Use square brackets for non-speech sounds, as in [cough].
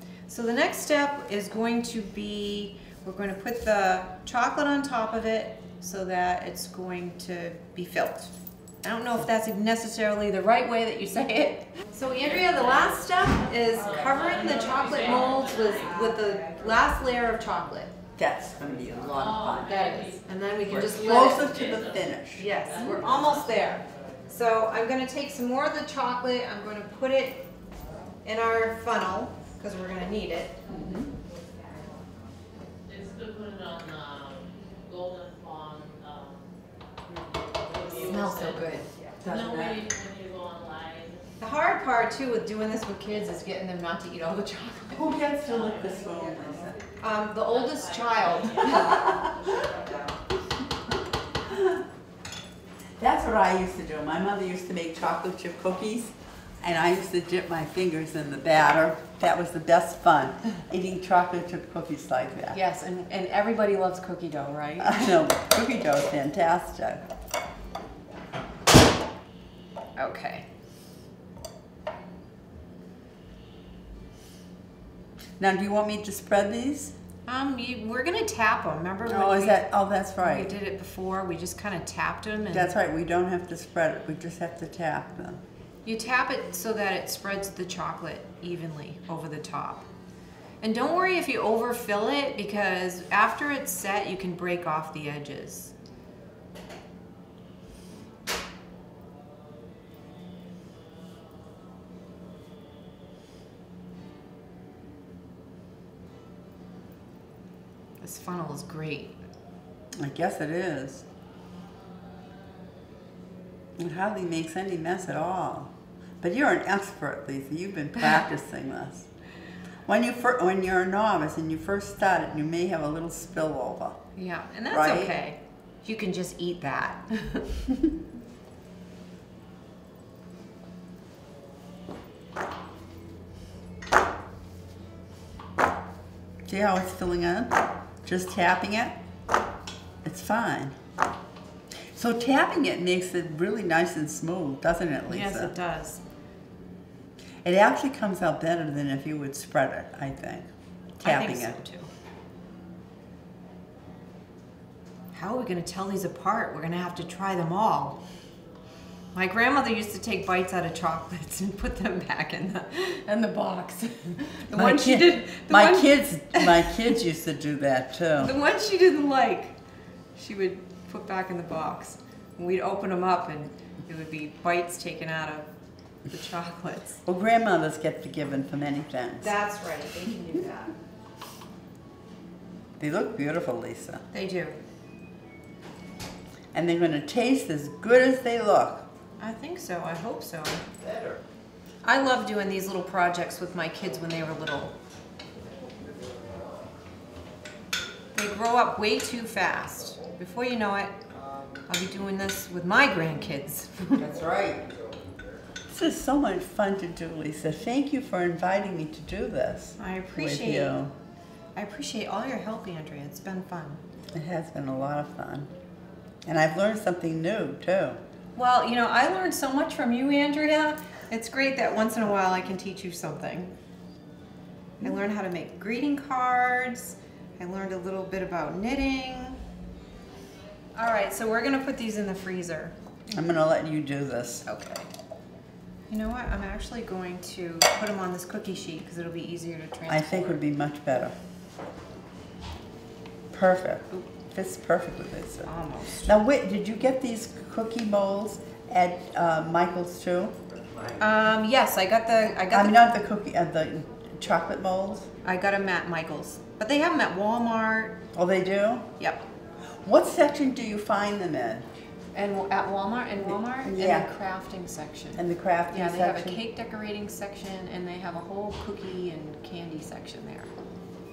So the next step is going to be, we're going to put the chocolate on top of it so that it's going to be filled. I don't know if that's necessarily the right way that you say it. So Andrea, the last step is covering the chocolate molds with, with the last layer of chocolate. That's gonna be a lot of fun. Oh, that is. And then we can We're just closer it. to the finish. Yes, we're almost there. So I'm gonna take some more of the chocolate, I'm gonna put it in our funnel, because we're gonna need it. It's to put it on, um, Golden Pond, um. Smells so good. No, Doesn't when it? you, when you go online, The hard part too with doing this with kids is getting them not to eat all the chocolate. Who gets to lick the spoon, Um, the oldest child. [laughs] [laughs] That's what I used to do. My mother used to make chocolate chip cookies, and I used to dip my fingers in the batter. That was the best fun, eating chocolate chip cookies like that. Yes, and, and everybody loves cookie dough, right? [laughs] I know, cookie dough is fantastic. Okay. Now, do you want me to spread these? Um, you, we're gonna tap them. Remember Oh, when is we, that, oh, that's right. we did it before? We just kind of tapped them and That's right, we don't have to spread it, we just have to tap them. you tap it so that it spreads the chocolate evenly over the top. And don't worry if you overfill it because after it's set, you can break off the edges. Funnel is great. I guess it is. It hardly makes any mess at all. But you're an expert, Lisa. You've been [laughs] practicing this. When you fir- when you're a novice and you first start it, you may have a little spillover. Yeah, and that's Right? okay. You can just eat that. [laughs] See how it's filling in? Just tapping it. It's fine. So tapping it makes it really nice and smooth, doesn't it, Lisa? yes, it does. It actually comes out better than if you would spread it, I think. Tapping I think it. so too. How are we going to tell these apart? We're going to have to try them all. My grandmother used to take bites out of chocolates [laughs] and put them back in the in the box. [laughs] the My one she did. My one, kids, [laughs] my kids used to do that too. The ones she didn't like, she would put back in the box. And we'd open them up, and it would be bites taken out of the chocolates. Well, grandmothers get forgiven for many things. That's right. They can do that. They look beautiful, Lisa, They do. and they're going to taste as good as they look. I think so. I hope so. Better. I love doing these little projects with my kids when they were little. They grow up way too fast. Before you know it, I'll be doing this with my grandkids. [laughs] That's right. This is so much fun to do, Lisa. Thank you for inviting me to do this I with appreciate you. I appreciate all your help, Andrea. It's been fun. It has been a lot of fun, and I've learned something new too. Well, you know, I learned so much from you, Andrea. It's great that once in a while I can teach you something. I learned how to make greeting cards. I learned a little bit about knitting. All right, so we're gonna put these in the freezer. I'm going to let you do this. Okay. You know what? I'm actually going to put them on this cookie sheet because it'll be easier to transport. I think would be much better. Perfect. Fits with Lisa. almost. Now, wait, did you get these cookie molds at uh, Michael's too? Um, yes, I got the I got I the mean, not the cookie, uh, the chocolate molds. I got them at Michael's, but they have them at Walmart. Oh, they do. Yep. What section do you find them in? And at Walmart and Walmart Yeah. in the crafting section. In the crafting yeah, they section? have a cake decorating section and they have a whole cookie and candy section there.